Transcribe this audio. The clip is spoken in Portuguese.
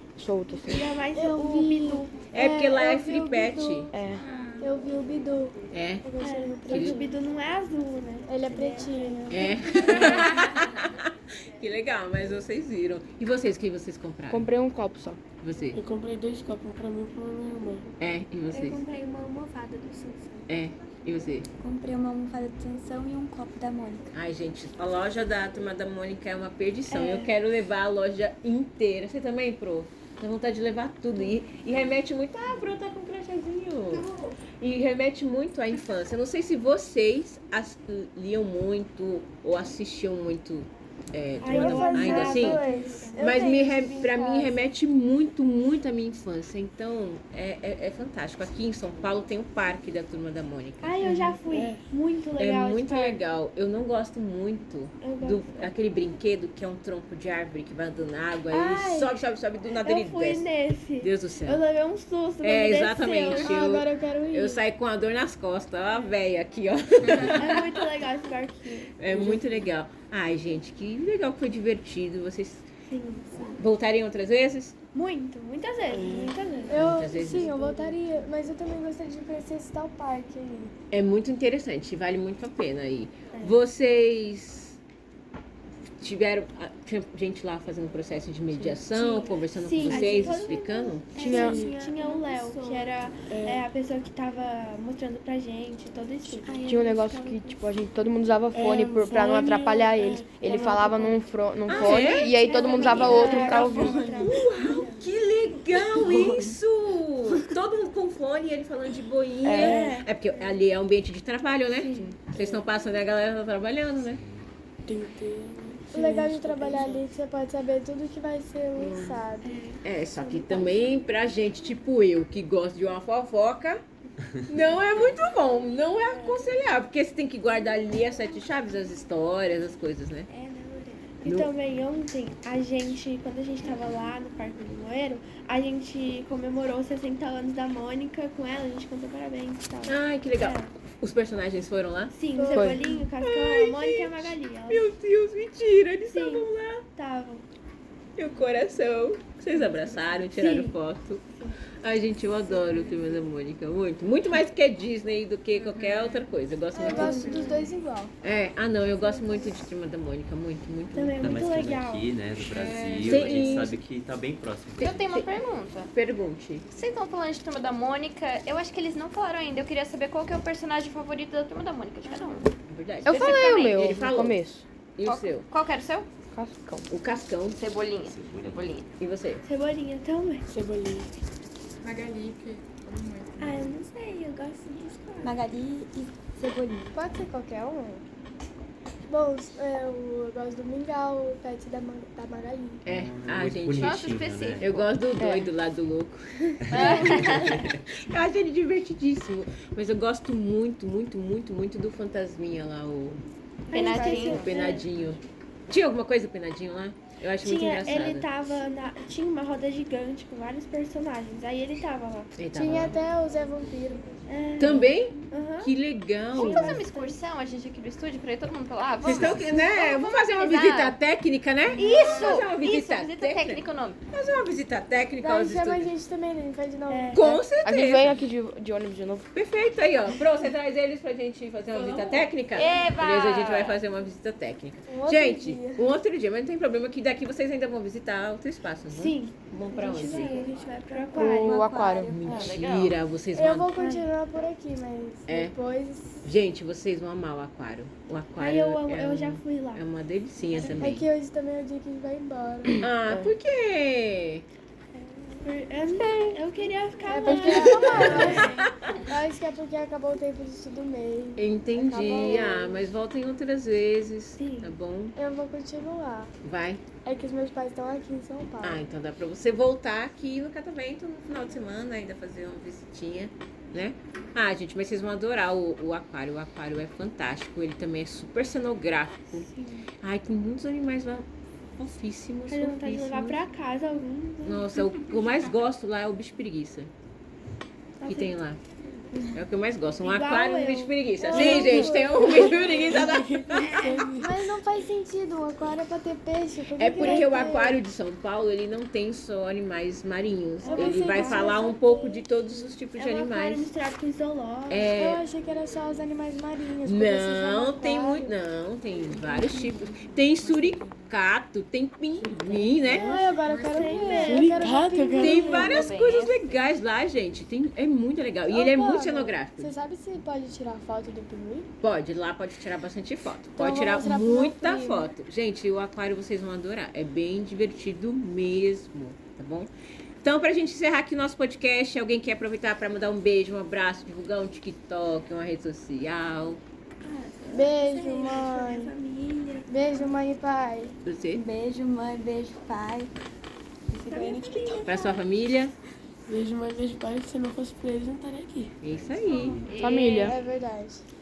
Solto, assim. ainda mais Eu o vi. Bidu. é porque lá É, é eu vi free o pet. Bidu. É. Eu vi o Bidu. É, Eu gostei do Só que preto. o Bidu não é azul, né? Ele é pretinho, né? é. que legal, mas vocês viram. E vocês, o que vocês compraram? Comprei um copo só. Você. Eu comprei dois copos, um pra mim e um pra minha irmã. É, e Eu vocês? comprei uma almofada do Sansão. É, e você? Comprei uma almofada de tensão e um copo da Mônica. Ai, gente, a loja da turma da Mônica é uma perdição. Eu quero levar a loja inteira. Você também, Pro? Dá vontade de levar tudo. E, e remete muito. Ah, Pro tá com crachazinho. E remete muito à infância. Eu Não sei se vocês as- liam muito ou assistiam muito. Aí É, Turma eu da- fazia ainda assim? dois. Eu Mas tenho me esse re... em pra mim casa. remete muito, muito à minha infância. Então é, é- é fantástico. Aqui em São Paulo tem o parque da Turma da Mônica. Ai, eu já fui. Muito legal. é muito tipo, legal. Eu não gosto muito Eu do gosto. aquele brinquedo que é um tronco de árvore que vai dando água. Ai, Ele sobe, sobe, sobe, do nada ele Eu fui desce. nesse. Deus do Eu céu. levei um susto. É, quando desceu. exatamente. Ah, Eu- agora eu quero ir. Eu saí com a dor nas costas, ó, a véia aqui, ó. É muito legal esse barquinho. É muito legal. Ai, gente, que legal que foi divertido. Vocês Sim, sim. voltariam outras vezes? Muito, muitas vezes, muitas vezes. Muitas Eu, vezes. sim, eu voltaria, mas eu também gostaria de conhecer esse tal parque aí. É muito interessante, vale muito a pena aí. Vocês tiveram ah, tinha gente lá fazendo um processo de mediação, conversando Sim, com sim. vocês, Todo mundo. explicando? Tinha- É, Tinha, tinha um o Léo, que era É. é, a pessoa que tava mostrando pra gente todo isso. Tinha um negócio que, tipo, a gente, todo mundo usava fone É, por- pra não fone, atrapalhar é, eles. pra Ele não falava atrapalhar. num, fro- num Ah, fone é? e aí todo mundo usava outro pra ouvir. Que legal isso! Todo mundo com fone e ele falando de boinha. É, porque ali é ambiente de trabalho, né? Vocês estão passando e a galera tá trabalhando, né? Tem que ter. O legal de trabalhar ali é que você pode saber tudo que vai ser lançado. É, só que também pra gente, tipo eu, que gosto de uma fofoca, não é muito bom, não é aconselhável, porque você tem que guardar ali as sete chaves, as histórias, as coisas, né? É, né, Lorena? E No- também ontem, a gente, quando a gente tava lá no Parque do Moeiro, a gente comemorou os 60 anos da Mônica com ela, a gente cantou parabéns e tal. Ah, Ai, que legal. É. Os personagens foram lá? Sim, o Cebolinho, o Cascão, Ai, a Mônica e a gente, Magali. Elas Meu Deus, mentira, eles Sim. estavam lá. estavam. Meu coração. Vocês abraçaram, tiraram Sim. foto. Ai, gente, eu adoro o filme da Mônica, muito. Muito mais que a Disney do que qualquer outra coisa. Eu gosto Eu muito. gosto dos dois igual. É, ah não, eu gosto muito de Turma da Mônica, muito, muito, Também é muito. muito mas tendo legal. aqui, É. né, do Brasil, a Sim. gente sabe que tá bem próximo. Eu tenho uma pergunta. Pergunte. Vocês estão falando de Turma da Mônica, eu acho que eles não falaram ainda. Eu queria saber qual que é o personagem favorito da Turma da Mônica, de cada um. É verdade. Eu falei o Especificamente, meu ele no falou. começo. E o Qual, seu? qual que era o seu? Cascão. O Cascão. Cebolinha. Cebolinha. Cebolinha. E você? Cebolinha também. Cebolinha. Magali, que come muito. Ah, eu não sei, eu gosto dos quatro. Magali e Cebolinha. Pode ser qualquer um? Bom, é, o- eu gosto do mingau, o pet da, Ma- da Magali. É, Hum, ah, muito gente. bonitinho, Nossa, específico. Né? Eu gosto do doido lá do louco. eu acho ele divertidíssimo. Mas eu gosto muito, muito, muito, muito do fantasminha lá, o, Penadinho. É. o penadinho. Tinha alguma coisa do penadinho lá? Eu acho muito Tinha, engraçado. ele tá- tava na, tinha uma roda gigante com vários personagens, aí ele tava lá. Ele Tá. tava Tinha lá. até o Zé Vampiro. É, Também? aham. Que legal. Vamos fazer uma excursão, a gente aqui do estúdio, pra ir todo mundo pra lá? Vocês Vamos. estão, né? Vamos fazer uma Exato. visita técnica, né? Isso! Fazer uma Isso, visita, visita técnica o nome. Fazer uma visita técnica Daí aos chama a estudantes. gente também, né? Faz de novo. É. Com A certeza. gente veio aqui de, de ônibus de novo. Perfeito aí, ó. Pro, você traz eles pra gente fazer uma visita técnica? Eba! Beleza, a gente vai fazer uma visita técnica. Um outro gente, dia. um outro dia, mas não tem problema que daqui vocês ainda vão visitar outro espaço, não? Sim, Vão pra a gente onde? vai, Ah, a gente vai pro aquário. O aquário. Mentira, vocês vão. Eu vou continuar por aqui, mas É. depois. Gente, vocês vão amar o aquário. O aquário. Aí eu, amo- é eu um- já fui lá. É uma delicinha É também. que hoje também é o dia que a gente vai embora. Ah, É. por quê? Por- Eu, não sei, É, eu queria ficar É lá. porque acabou, né? Acho que é porque acabou o tempo de estudo meio. Entendi. Ah, mas voltem outras vezes. Sim. Tá bom? Eu vou continuar. Vai. É que os meus pais estão aqui em São Paulo. Ah, então dá pra você voltar aqui no Catavento no final de semana, ainda fazer uma visitinha, né? Ah, gente, mas vocês vão adorar o, o aquário. O aquário é fantástico, ele também é super cenográfico. Ai, tem muitos animais lá fofíssimos, Tenho vontade de levar fofíssimos. pra casa algum. né? Nossa, é o que eu mais gosto lá é o bicho preguiça que tem lá. É o que eu mais gosto, um Igual aquário e um eu. bicho preguiça. Eu Sim, amo. gente, tem um bicho preguiça lá. é Mas não faz sentido, o aquário é pra ter peixe. como É que vai porque o ter? aquário de São Paulo, ele não tem só animais marinhos. Eu Ele pensei vai que falar era só um pouco de todos os tipos de É um aquário animais. misturado com zoológico. É, Eu achei que era só os animais marinhos. porque se chama não, tem aquário. muito. né? Não, tem vários tipos. Tem suricato, tem pinguim, né? Ai, agora eu quero ver. Eu quero Suricato, ver. cara. Tem pinguim. várias bem. coisas legais lá, gente. Tem, é muito legal. E ele é Ô, muito Bora, cenográfico. Você sabe se pode tirar foto do pinguim? Pode, lá pode tirar bastante foto. eu Pode vou tirar Então, mostrar pro meu muita primo. foto. Gente, o aquário vocês vão adorar. É bem divertido mesmo, tá bom? Então, pra gente encerrar aqui o nosso podcast, alguém quer aproveitar pra mandar um beijo, um abraço, divulgar um TikTok, uma rede social? Beijo, Minha mãe. família. Beijo, mãe e pai. Você? Um Beijo, mãe. Beijo, pai. Pra sua família? Beijo, mãe, beijo, pai. Se não fosse por eles, eu não estaria aqui. É isso aí. Família. É verdade.